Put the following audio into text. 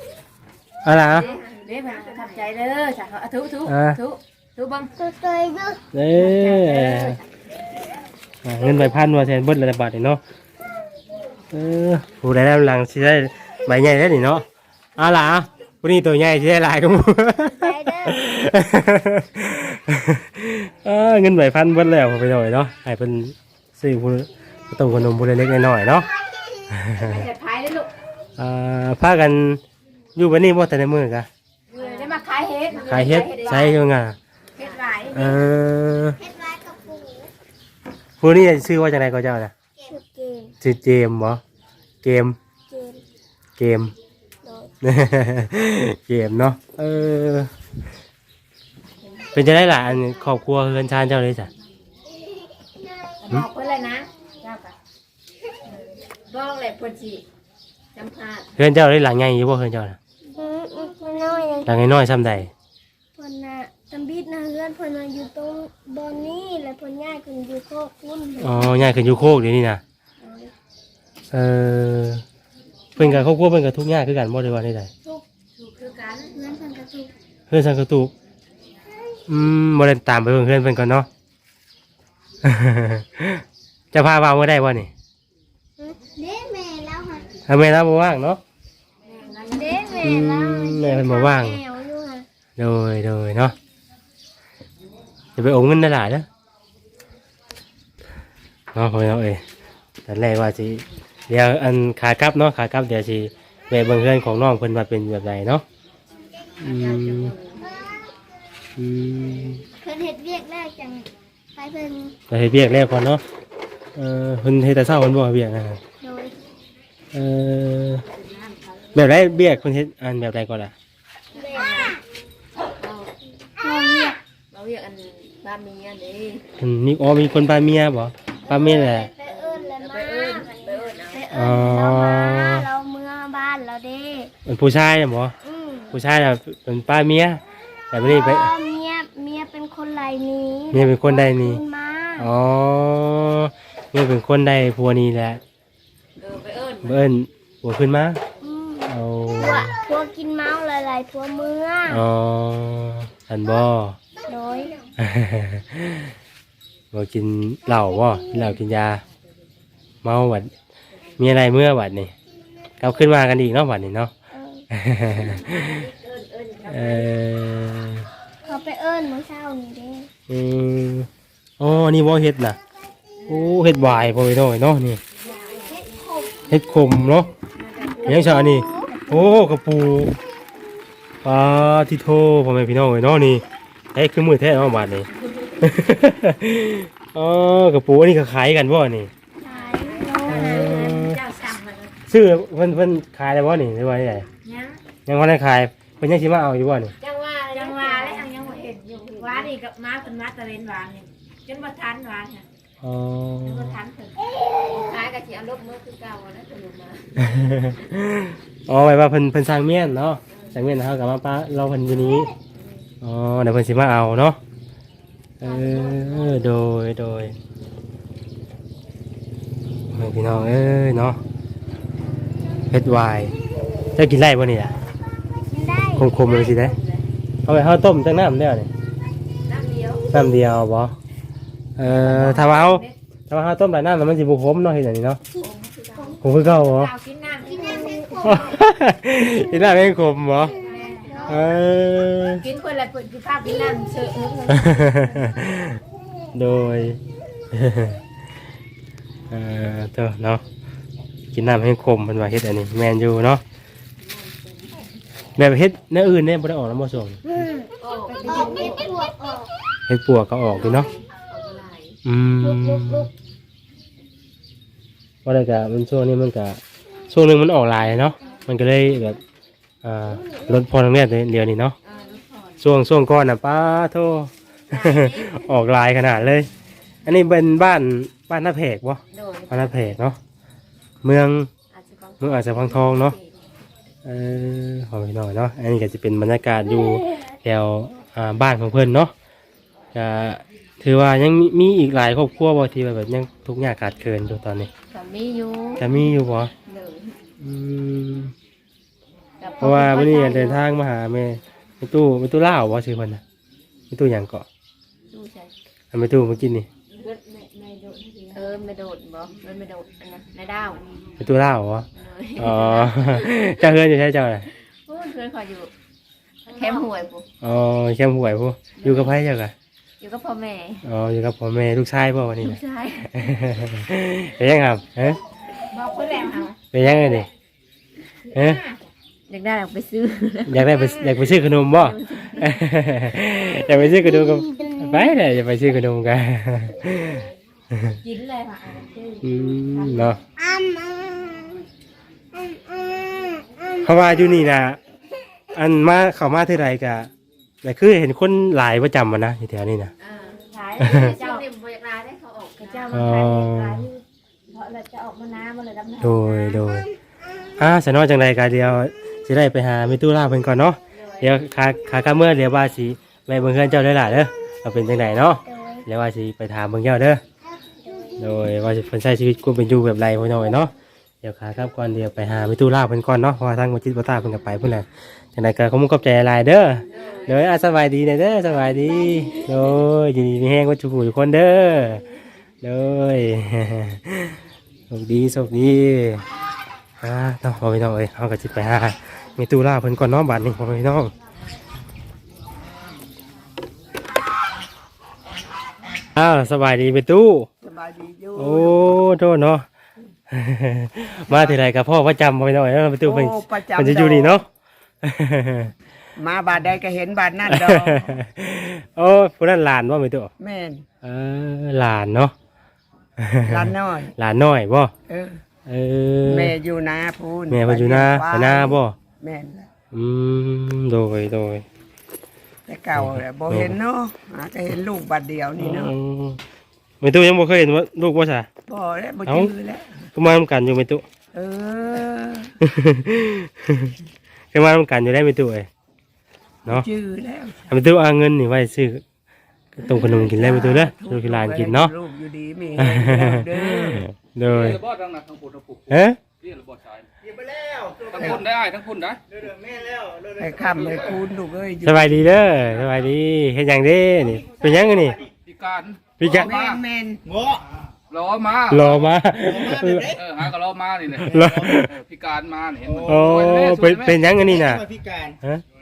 เอะไรอะเด้อขอบใจเด้อจ้ะเอาทุทุอ่าทุ ทุบังตัวเคยดูเด้ออ่าเงินใบพันว่าแทนเบิดละบาทนี่เนาะเออผู้ใดแล้วหลังสิได้ใบใหญ่ได้นี่เนาะเอาล่ะผู้นี้ตัวใหญ่สิได้หลายก็มูใจเด้อเออเงินใบพันเบิดแล้วพอไปหน่อยเนาะให้เป็นซื้อผู้ต้มขนมผู้เล็กๆน้อยๆเนาะเดี๋ยวขายเลยลูกอ่าพากันอยู่บันนี้บ่แต่ในมือกะ เออได้มาขายเฮ็ดขายเฮ็ดใช้ยังไงเฮ็ดหลาย เออเฮ็ดไว้กับปูผู้นี้ชื่อว่าจังไดก็เจ้าน่ะชื่อเกมชื่อเจมส์บ่เกมเกมเกม โดยเกมเนาะเออ เป็นจะได้หลานครอบครัวเฮือนชานเจ้าเลยจ้ะบอกเพิ่นเลยนะเจ้าค่ะบอกเลยเพิ่นสิจำพาดเฮือนเจ้าได้หลังใหญ่อยู่บ่เฮือนเจ้าน่ะอืมอืมมันน้อยเลยหลังน้อยๆซ้ำใดเพิ่นน่ะ ตำบิดนะเฮือนเพิ่นน่ะอยู่ตรงบอนนี้แล้วเพิ่นย้ายขึ้นอยู่โคกคุณอ๋อใหญ่ขึ้นอยู่โคกเดี๋ยวนี้น่ะเออเพิ่นกับครอบครัวเพิ่นกับทุกข์ยากคือกันบ่ได้ว่าได้ใดทุกถูกคือกันเฮือนเพิ่นก็ทุกเฮือนสังกะตุกอืมบ่ได้ตามไปเบิ่งเฮือนเพิ่นก่อนเนาะจะพาว่าบ่ได้บ่นี่เด้แม่แล้วค่ะทำไมรับบ่ว่างเนาะเด้แม่แล้วอืมแม่เพิ่นบ่ว่างแอวอยู่ค่ะโดยโดยเนาะ จะไปโอนเงินได้หลายเด้อเนาะพ่อเนาะเอ้ยแต่แรกว่าสิเดี๋ยวอันขากลับเนาะขากลับเดี๋ยวสิแวะเบิ่งเฮือนของน้องเพิ่นว่าเป็นแบบใดเนาะอืมอืมเพิ่นเฮ็ดเวียกแรกจังไปเพิ่นไปเฮ็ดเวียกแล้วก่อนเนาะเออเพิ่นเฮ็ดแต่เช้าเพิ่นบ่เวียกนะโดยเออแบบไรเวียกเพิ่นเฮ็ดอันแบบใดก่อนล่ะแม่เราเวียกเราเรียกอัน บาเมียเด้เพิ่นมีอ๋อมีคนปลาเมียบ่ปลาเมียแหละ ไปเอิ้นแล้วไปมาเอิ้นไปเอิ้นเอาไปเอิ้นเรามาเราเมื่อบ้านเราเด้เป็นผู้ชายน่ะบ่อืมผู้ชายน่ะเป็นป้าเมียแต่วันนี้ไป พ่อเมียเมียเป็นคนไหลนี้เมียเป็นคนใดนี่ ขึ้นมาอ๋อเมียเป็นคนใดผัวนี้แหละเออไปเอิ้นเบิ้นผัวขึ้นมาอืมเอาพวกพวกกินเมาหลายๆพวกเมื่ออ๋ออันบ่ โดยบ่กินเหล้าบ่กินเหล้ากินยา เมาบัดมีอะไรเมื่อบัดนี่กลับขึ้นมากันอีกเนาะบัดนี่เนาะเออเออเขาไปเอิ้นมื้อเช้านี่เด้อืมอ๋อนี่บ่เฮ็ดน่ะโอ้เฮ็ดวายพ่อพี่น้องเนาะนี่เฮ็ดขมเนาะยังชานี่โอ้กระปูปลาที่โทพ่อแม่พี่น้องเอ้ยเนาะนี่ ไอ้คือมือแท้เนาะบาดนี่ อ๋อกระปูอันนี้ก็ขายกันบ่นี่ขายโลเอนะอเจ้าสั่งมาซื้อเพิ่นเพิ่นขายได้บ่นี่หรือว่าไงยังยังบ่ได้ขายเพิ่นยังสิมาเอาอยู่บ่นี่จังว่าจังว่าแล้วยังยังบ่เห็นอยู่ว่านี่กับมาเพิ่นมาตะเวนวานนี่จนบ่ทันวานค่ะออ๋อมาทำถึงขายกับที่เอารถมือคือเก่านะขนมมาอ๋อไว้ว่าเพิ่นเพิ่นสร้างเมียนเนาะสร้างเมียนเฮากับมาป้าเราเพิ่นอยู่นี้ อ๋อเดี๋ยวเพิ่นสิมาเอาเนาะเออโดยโดยเออพี่น้องเอ้ยเนาะเฮ็ดวายจะกินไรบ่นี่ล่ะกินได้คมๆเลยสิได้เอาไปเฮาต้มจังน้ำได้นี่น้ำเดียวน้ำเดียวบ่เอ่อถ้าว่าเฮาถ้าว่าเฮาต้มหลายน้ำแล้วมันสิบ่ขมเนาะเฮ็ดจังนี้เนาะผมคือเก่าบ่ข้าวกินน้ำกินน้ำไม่ขมอีน่าเป็นขมบ่ เออ กินเพื่อนอะไรเพื่อนกินข้าวกินน้ำเชื่อโดย เอ่อเจ้าเนาะ กินน้ำให้ขมมันว่าเฮ็ดอันนี้ แมนอยู่เนาะแบบเฮ็ดแนวอื่นเนี่ยบ่ได้ออกน้ำบ่ส่งอืมออกเม็ดปวกออกเฮ็ดปวกก็ออกไปเนาะ อืมลุกลุกลุกว่าได้ก็มันช่วงนี้มันก็ช่วงหนึงมันออกหลายเนาะ มันก็เลยแบบ อ่าลดพอตรงเนี้ยเดียวนี้เนาะช่วงช่วงก่อนน่ะป้าโทออกหลายขนาดเลย อันนี้เป็นบ้านบ้านหน้าเพกวะโดยบ้านหน้าเพกเนาะเมืองอาจจะเมืองอาจจะพังทองเนาะเออขอไปหน่อยเนาะอันนี้ก็จะเป็นบรรยากาศอยู่แถวอ่าบ้านของเพื่อนเนาะก็ถือว่ายังมีมีอีกหลายครอบครัวบ่ที่แบบยังทุกข์ยากขาดเคินอยู่ตอนนี้สามีอยู่จะมีอยู่บ่หนึ่งอืม เพราะว่าวันนี้เดินทางมาหาแม่แม่ตู้แม่ตู้ล่าวบ่ชื่อเพิ่นน่ะแม่ตู้หยังเกาะดูใช่อันแม่ตู้เมื่อกี้นี่เออไม่โดดบ่ไม่ไม่โดดอันนั้นในดาวแม่ตู้ล่าวบ่เลยอ๋อ เจ้าเฮือนอยู่ใช่เจ้าน่ะพูดเพื่อนคอยอยู่แคมป์หวยปุ๊อ๋อเข้มหวยผู้อยู่กับไผเจ้าก่ะอยู่กับพ่อแม่อ๋ออยู่กับพ่อแม่ลูกชายบ่วันนี้ลูน่ะกชายเป็นยังครับเอ๊ะบอกเพื่อนแล้วค่ะเป็นยังไงนี่เอ๊ะ อยากได้เราไปซื้ออยากได้ไปอยากไปซื้อขนมบ่ อยากไปซื้อขนมกับไปเลยอยากไปซื้อขนมกันกินเลยค่ะอืมเนาะอ้ำอ้ำอ้ำอ้ำอ้ำเพราะว่าอยู่นี่นะอันมาเข้ามาเท่าไรกะแต่คือเห็นคนหลายประจำอะนะอยู่แถวนี้นะอ่าขายเจ้าเนี่ยบริการได้เขาออกเจ้าอ๋มาอขายขายเพราะเราจะออกมาน้ำมาเลยดำน้ำโดยโดยอ่าสนอจังใดกะเดียว จะได้ไปหามิตู้ล่าเพิ่นก่อนเนาะเดี๋ยวขาขากะเมื่อเดี๋ยวว่าสิไปเบิ่งเฮือนเจ้าได้อล่ะเด้อว่าเป็นจังไดเนาะโดยเดี๋ยวว่าสิไปถามเบิ่งเจ้าเด้อโดยว่าสิเพิ่นใช้ชีวิตความเป็นอยู่แบบไรพ่อน้อยเนาะเดี๋ยวขาครับก่อนเดี๋ยวไปหามิตู้ล่าเพิ่นก่อนเนาะเพราะว่าทางบ่จิตบ่ตาเพิ่นก็ไปพุ่นน่ะจังไดก็ขอบคุณขอบใจหลายเด้อโดยอะสบายดีเด้อเด้อสบายดีโดยยินดีมีแฮงว่าทุกผู้ทุกคนเด้อโดยโชคดีโชคดี อ่าน้องพ่อพี่น้องเอ้ยเฮาก็สิไปหามิตู้ล่าเพิ่นก่อนเนาะบัดนี้พ่อพี่น้องอ้าวสบายดีไปตู้สบายดีอยู่โอ้โทษเนาะมาทีไรกับพ่อประจำไปหน่อยแล้วไปตู้ไปโอ้ประจำมันจะอยู่นี่เนาะมาบาดใดก็เห็นบาดนั่นดอกโอ้ผู้นั้นหลานว่าไปตู้แม่นเออหลานเนาะร้านน้อยหลานน้อยบ่เออ เออแม่อยู่นาพูนแม่เพิ่นอยู่นาไปนาบ่แม่นล่ะอืมโดยโดยแต่เก่าแหละบ่เห็นเนาะหาก็เห็นลูกบาดเดียวนี่เนาะอืมไปตู้ยังบ่เคยเห็นว่าลูกว่าซะบ่แล้วบ่เอ้าจื้อแล้วก็มาทำกันอยู่ไปตู้เออก็มาทำกันอยู่ได้ไปตู้เอ้ยเนาะจื้อแล้วเอาไปตู้เอาเงินนี่ไว้ซื้อต้มขนมกินได้ไปตู้เด้อลูกที่หลานกินเนาะลูกอยู่ดีมีแรงแล้วเด้อ โดยระบอดทั้งนั้นทั้งปุ่นทั้งปุ่นเอ๊ะเรียกระบอดชายทั้งปุ่นได้ทั้งปุ่นได้ให้ค่ำให้คูณลูกเอ้ยอยู่สบายดีเด้อสบายดีเฮ็ดหยังเด้นี่เป็นหยังไงนี่พิการพี่จะแม่นแม่นรอมารอมาเออหาก็รอมานี่เลยรอพิการมาเห็นโอ้เป็นเป็นหยังไงนี่น่ะพิการฮะ